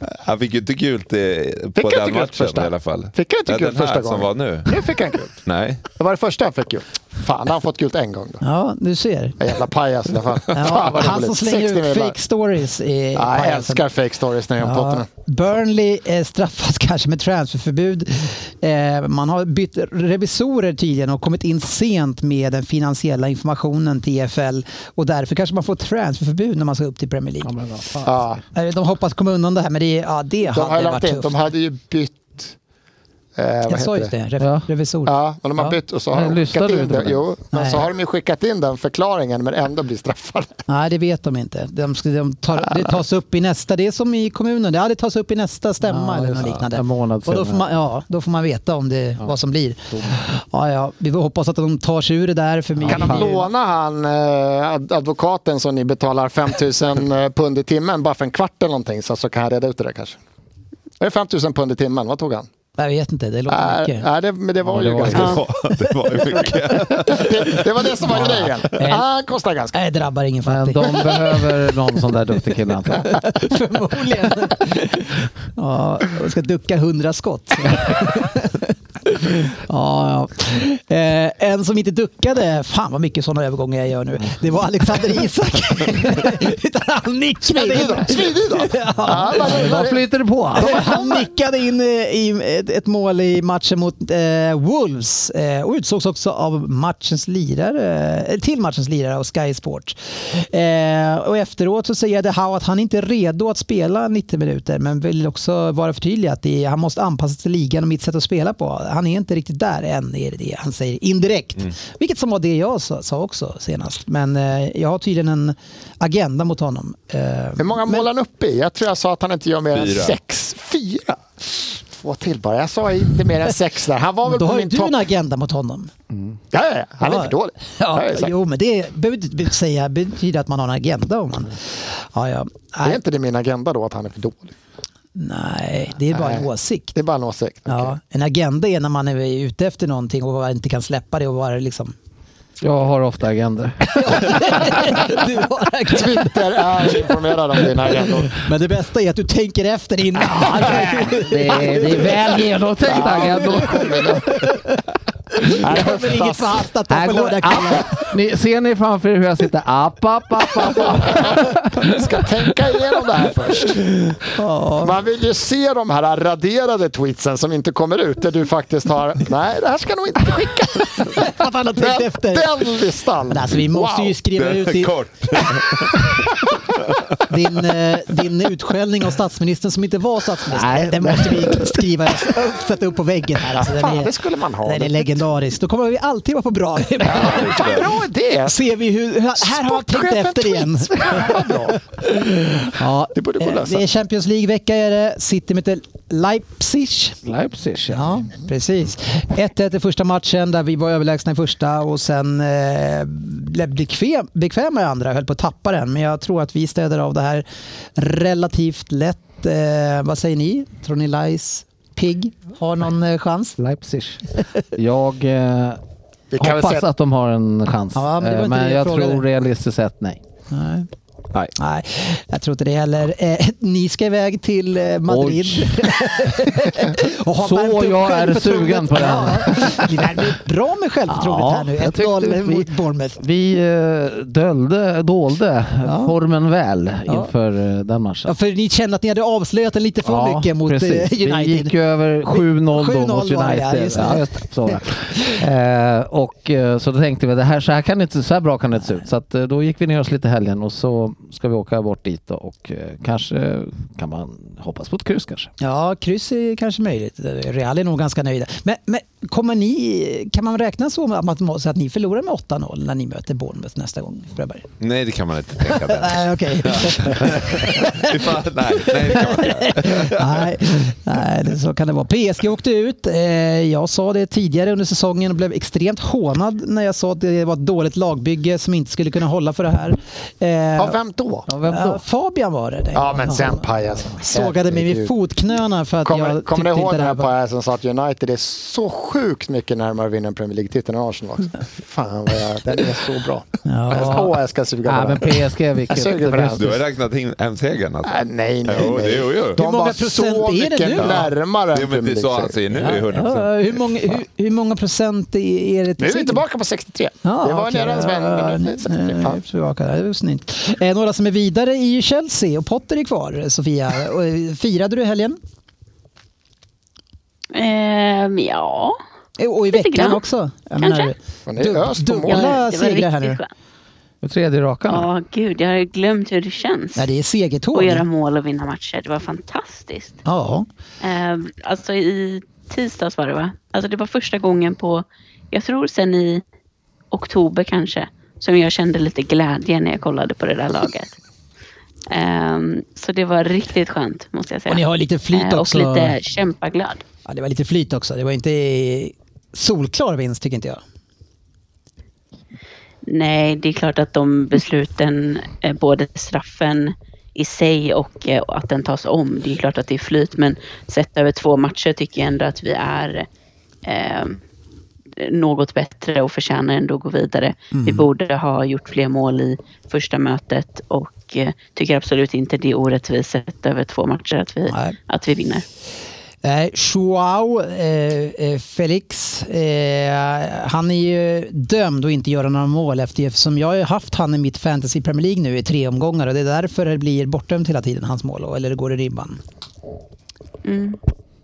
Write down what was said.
Han fick ju inte gult i, på han inte den gult matchen första? i alla fall. Fick han inte Ja, gult den här första som gången? var nu. Nu fick han gult. Nej. Det var det första han fick gult. Fan, han har fått gult en gång då. Ja, du ser. En jävla pajas i alla fall. Ja, Fan vad han roligt. som slänger 60 ut millar. fake stories i Ja, jag pajasen. älskar fake stories när jag är om Tottenham. Burnley eh, straffas kanske med transferförbud. Eh, man har bytt revisorer tydligen och kommit in sent med den finansiella informationen till EFL och därför kanske man får transferförbud när man ska upp till Premier League. Ja, Eh, De hoppas komma undan det här men det, är- ja, det de har hade ju lagt varit in, tufft. de hade ju bytt... Eh, vad Jag sa heter just det, det? re- Ja. revisor. Ja, men de har Ja. bytt och så har Men de lyssnar skickat du in inte på den. det? Jo, men Nej. så har de ju skickat in den förklaringen men ändå blir straffade. Nej, det vet de inte. De, ska- de tar, det tas upp i nästa, det är som i kommunen, det, ja, det tas upp i nästa stämma Ja, eller just något det. liknande. En månad och då får senare. man, ja, då får man veta om det, vad som blir. Ja, ja, vi får hoppas att de tar sig ur det där. För Kan de låna han eh, ad- advokaten som ni betalar 5000 eh, pund i timmen bara för en kvart eller någonting så, så kan han reda ut det där kanske? Är det 5000 pund i timmen? Vad tog han? Jag vet inte, det låter Nej, mycket. nej, det, men det var ju det var ganska... Det var, det var ju mycket. Det, det var det som var grejen. Han kostar ganska Nej, det drabbar ingen Men fattig. de behöver någon sån där duktig kille antar jag. Förmodligen. ja, och ska ducka hundra skott. ja, ja. Eh, en som inte duckade, fan vad mycket sådana övergångar jag gör nu, det var Alexander Isak. Utan han nickade Smidig in. då! Smidig då! Ja, vad gör Vad det? flyter det på? Alltså, Han nickade in eh, i ett, ett mål i matchen mot eh, Wolves eh, och utsågs också av matchens lirare, eh, till matchens lirare av Sky Sport. Eh, och efteråt så säger De Hau att han inte är redo att spela 90 minuter men vill också vara förtydlig att det, är- han måste anpassa sig till ligan och mitt sätt att spela på. Han är inte riktigt där än, är det det han säger indirekt. Mm. Vilket som var det jag sa, sa också senast. Men eh, jag har tydligen en agenda mot honom. Eh, Hur många mål han uppe i? Jag tror jag sa att han inte gör mer än Fyra. sex. Fyra? Två till bara. Jag sa inte mer än sex där. Han var väl då på har ju min du topp. en agenda mot honom. Ja, ja, ja. han är Ja. för dålig. Ja, Det är sagt. jo, men det betyder, säga, betyder att man har en agenda. Om man, ja, ja. Är Nej, inte det min agenda då att han är för dålig? nej, det är bara en Nej. åsikt. Det är bara en åsikt. Okej. Ja, en agenda är när man är ute efter någonting och bara inte kan släppa det och bara liksom... Jag har ofta agender. Du har agenda. Twitter är informerad om dina agendor. Men det bästa är att du tänker efter innan. Det är, det är väl genomtänkt agendor. Det kommer inget förhastat på lördagskvällen. app. Ah, Ni, ser ni framför er hur jag sitter? App, app, app, app. Jag ska tänka igenom det här först. Man vill ju se de här raderade tweetsen som inte kommer ut där du faktiskt har, nej det här ska nog inte skicka. För att han har tänkt Den, efter. den listan. Men Alltså, vi måste ju skriva ut Det är din, kort. din, eh, din utskällning av statsministern som inte var statsminister. Nej. den måste vi skriva, sätta upp på väggen här. Alltså, den Fan, är- det skulle man ha. Den är legendarisk. Då kommer vi alltid vara på bra. Fan, bra idé! Ser vi hur... Här har han tänkt Sportchefen efter igen. ja, Det borde gå att eh, lösa. det är Champions League-vecka. Är det. City möter Leipzig. Leipzig, ja. Ja, precis. 1-1 i första matchen där vi var överlägsna i första och sen eh, blev bekväm, bekväma i andra. Höll på att tappa den, men jag tror att vi städar av det här relativt lätt. Eh, vad säger ni? Tror ni Lais Pigg har någon eh, chans? Leipzig. Jag eh, Vi kan väl hoppas säga- att de har en chans. Ja, men det var Eh, inte det jag jag frågade. tror realistiskt sett nej. Nej. Nej. Nej, jag tror inte det heller. Eh, ni ska iväg till eh, Madrid. Och ha Så värmt upp jag är självförtroendet. sugen på det här. Ja, Ni värmer upp bra med självförtroendet Ja, här nu. jag tyckte 1-0 vi- mot Bournemouth. Vi eh, dölde, dolde Ja. formen väl Ja. inför eh, den matchen. Ja, för ni kände att ni hade avslöjat den lite för Ja, mycket mot eh, precis. United. Vi gick ju över 7-0 då 7-0 mot var det, United. ja, just det. Ja, just det. så var det. eh, och eh, så då tänkte vi det här, så här kan det inte, så här bra kan det inte se ut. Så att, eh, då gick vi ner oss lite i helgen och så ska vi åka bort dit då och eh, kanske kan man hoppas på ett kryss kanske. Ja, kryss är kanske möjligt. Real är nog ganska nöjda. Men, men kommer ni, kan man räkna så att, man, så att ni förlorar med 8-0 när ni möter Bournemouth nästa gång? Fröberg? Nej, det kan man inte tänka den. Nej, okej. Fy fan, nej, nej, det kan man inte göra. nej, nej, det- så kan det vara. PSG åkte ut. Eh, Jag sa det tidigare under säsongen och blev extremt hånad när jag sa att det var ett dåligt lagbygge som inte skulle kunna hålla för det här. Eh, Ja, vem då? Ja, vem ja, då? Fabian var det. Ja, men sen pajas. Sågade mig vid Herregud. fotknölarna för att Kommer, jag kommer du tyckte ihåg inte den det här här var... pajasen som sa att United är så sjukt mycket närmare att vinna en Premier League-titel än Arsenal också? Fan vad jag, den är så bra. Ja. Åh, jag ska suga Ja, på men den. PSG, vilket... Jag suger på det här. Du har räknat in hem-segern alltså? Nej, nej, nej. Jo, det- jo, jo. De Hur många var procent så är det mycket nu då? närmare Jo, men en Premier det är så han League-serie. säger nu, är ju 100 procent. Ja, hur, många, hur, hur många procent är är det? Nu är vi tillbaka på 63. det var okej. nere en sväng, Ja, men nu är nu- det nu 63. är vi Ja. tillbaka. Det var snyggt. Eh, Några som är vidare är ju Chelsea och Potter är kvar, Sofia. Och, eh, Firade du helgen? Ehm, ja. Eh, Och i Lite veckan grann. också? Jag Kanske. Fan, det är ös på mål. ja men dubbla det var segrar här nu. riktigt skönt. Och Tredje raka. Ja, gud, jag har ju glömt hur det känns. Nej, det är segertåg. Att göra mål och vinna matcher. Det var fantastiskt. Ja. Eh, alltså i tisdags var det va? Alltså det var första gången på, jag tror sen i oktober kanske, som jag kände lite glädje när jag kollade på det där laget. Eh, så det var riktigt skönt måste jag säga. Och ni har lite flyt Eh, också. Och lite kämpaglöd. ja, det var lite flyt också. Det var inte solklar vinst tycker inte jag. Nej, det är klart att de besluten, eh, både straffen i sig och eh, och att den tas om, det är klart att det är flyt. Men sett över två matcher tycker jag ändå att vi är eh, något bättre och förtjänar ändå att gå vidare. Vi borde ha gjort fler mål i första mötet och eh, tycker absolut inte det är orättvist sett över två matcher att vi, Nej. att vi vinner. Eh, Joao eh, eh, Felix, eh, han är ju dömd att inte göra några mål eftersom jag har ju haft han i mitt fantasy Premier League nu i tre omgångar och det är därför det blir bortdömt hela tiden, hans mål, eller det går i ribban.